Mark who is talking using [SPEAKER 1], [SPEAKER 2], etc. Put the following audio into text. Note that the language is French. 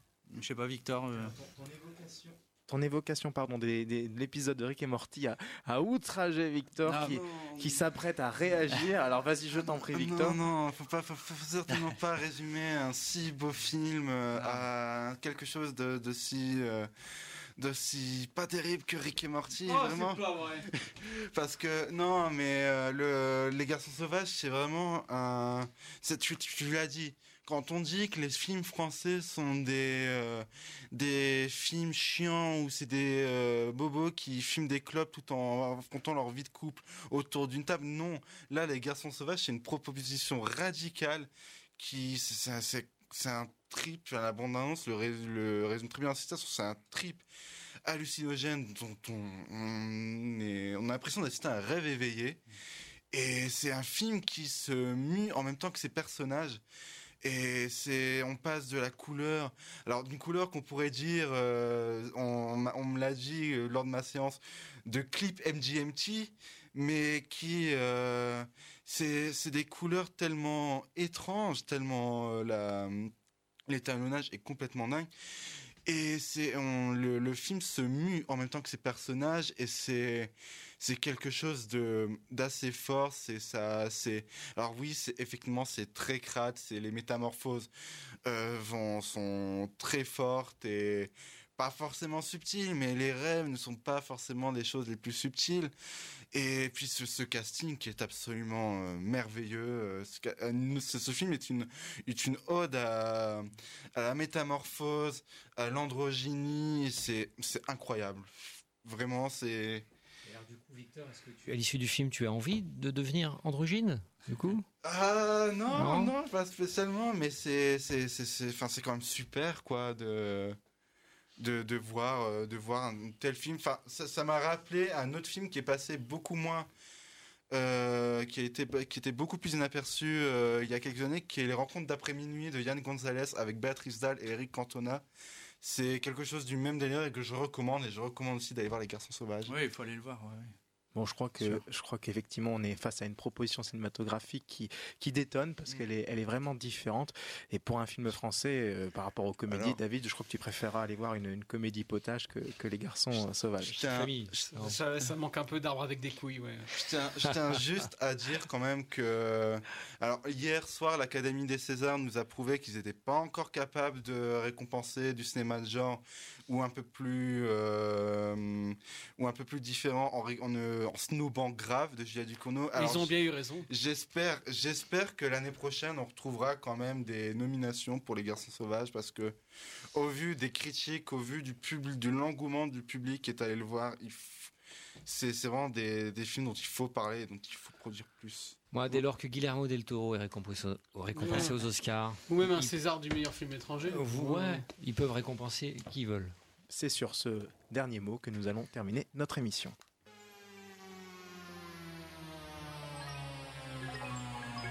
[SPEAKER 1] je sais pas, Victor. euh,
[SPEAKER 2] Ton évocation pardon, des- des- de l'épisode de Rick et Morty a, a outragé Victor
[SPEAKER 3] Ah
[SPEAKER 2] qui, s'apprête à réagir. Alors vas-y, je t'en prie, Victor.
[SPEAKER 3] Non, non, faut pas, faut, faut certainement pas résumer un si beau film euh, à quelque chose de, de si, euh, de si pas terrible que Rick et Morty,
[SPEAKER 4] Oh, c'est
[SPEAKER 3] vraiment.
[SPEAKER 4] pas vrai.
[SPEAKER 3] Parce que non, mais euh, le, les garçons sauvages, c'est vraiment un. c'est- Tu, tu l'as dit. Quand on dit que les films français sont des euh, des films chiants ou c'est des euh, bobos qui fument des clopes tout en affrontant leur vie de couple autour d'une table, non. Là, les garçons sauvages, c'est une proposition radicale qui c'est- un trip. La bande annonce le, rés- le résume très bien. C'est c'est un trip hallucinogène dont on, on a l'impression d'assister à un rêve éveillé. Et c'est un film qui se mue en même temps que ses personnages. Et c'est, on passe de la couleur, alors d'une couleur qu'on pourrait dire, euh, on, me l'a dit euh, lors de ma séance, de clip MGMT, mais qui, euh, c'est, des couleurs tellement étranges, tellement euh, la, l'étalonnage est complètement dingue. Et c'est le, le film se mue en même temps que ses personnages et c'est c'est quelque chose de d'assez fort. C'est ça. C'est alors oui, c'est effectivement c'est très crade. C'est les métamorphoses euh, vont sont très fortes et pas forcément subtiles, mais les rêves ne sont pas forcément les choses les plus subtiles. Et puis ce, casting qui est absolument euh, merveilleux. euh, ce, film est une, est une ode à, la métamorphose, à l'androgynie. C'est c'est incroyable. Vraiment, c'est.
[SPEAKER 5] À l'issue du film, tu as envie de devenir androgyne, du coup?
[SPEAKER 3] Ah non,
[SPEAKER 5] Non?
[SPEAKER 3] non, pas spécialement, mais c'est c'est c'est c'est enfin c'est quand même super quoi de de de voir euh, de voir un tel film. Enfin ça ça m'a rappelé un autre film qui est passé beaucoup moins euh, qui a été qui était beaucoup plus inaperçu euh, il y a quelques années qui est les rencontres d'après minuit de Yann Gonzalez avec Béatrice Dalle et Eric Cantona. C'est quelque chose du même délire et que je recommande et je recommande aussi d'aller voir Les Garçons Sauvages.
[SPEAKER 1] Oui, il faut aller le voir. ouais, ouais.
[SPEAKER 2] Bon, je crois que je crois qu'effectivement on est face à une proposition cinématographique qui qui détonne parce qu'elle est elle est vraiment différente. Et pour un film français euh, par rapport aux comédies,
[SPEAKER 3] Alors-
[SPEAKER 2] David, je crois que tu préféreras aller voir une, une comédie potage que, que les garçons euh, sauvages.
[SPEAKER 3] tiens-
[SPEAKER 4] Ça, ça manque un peu d'arbre avec des couilles, ouais.
[SPEAKER 3] Je tiens, je tiens juste à dire quand même que, alors hier soir, l'Académie des Césars nous a prouvé qu'ils n'étaient pas encore capables de récompenser du cinéma de genre ou un peu plus, euh, ou un peu plus différent en, en, euh, en snobant grave de Julia Ducournau.
[SPEAKER 4] Ils ont bien eu raison.
[SPEAKER 3] J'espère, j'espère que l'année prochaine on retrouvera quand même des nominations pour les Garçons Sauvages parce que, au vu des critiques, au vu du public, de l'engouement du public qui est allé le voir, c'est c'est vraiment des, des films dont il faut parler et dont il faut produire plus.
[SPEAKER 5] Moi, dès lors que Guillermo del Toro est récompensé, récompensé aux Oscars.
[SPEAKER 4] Ou même un César du meilleur film étranger.
[SPEAKER 5] Ouais, ils peuvent récompenser qui veulent.
[SPEAKER 2] C'est sur ce dernier mot que nous allons terminer notre émission.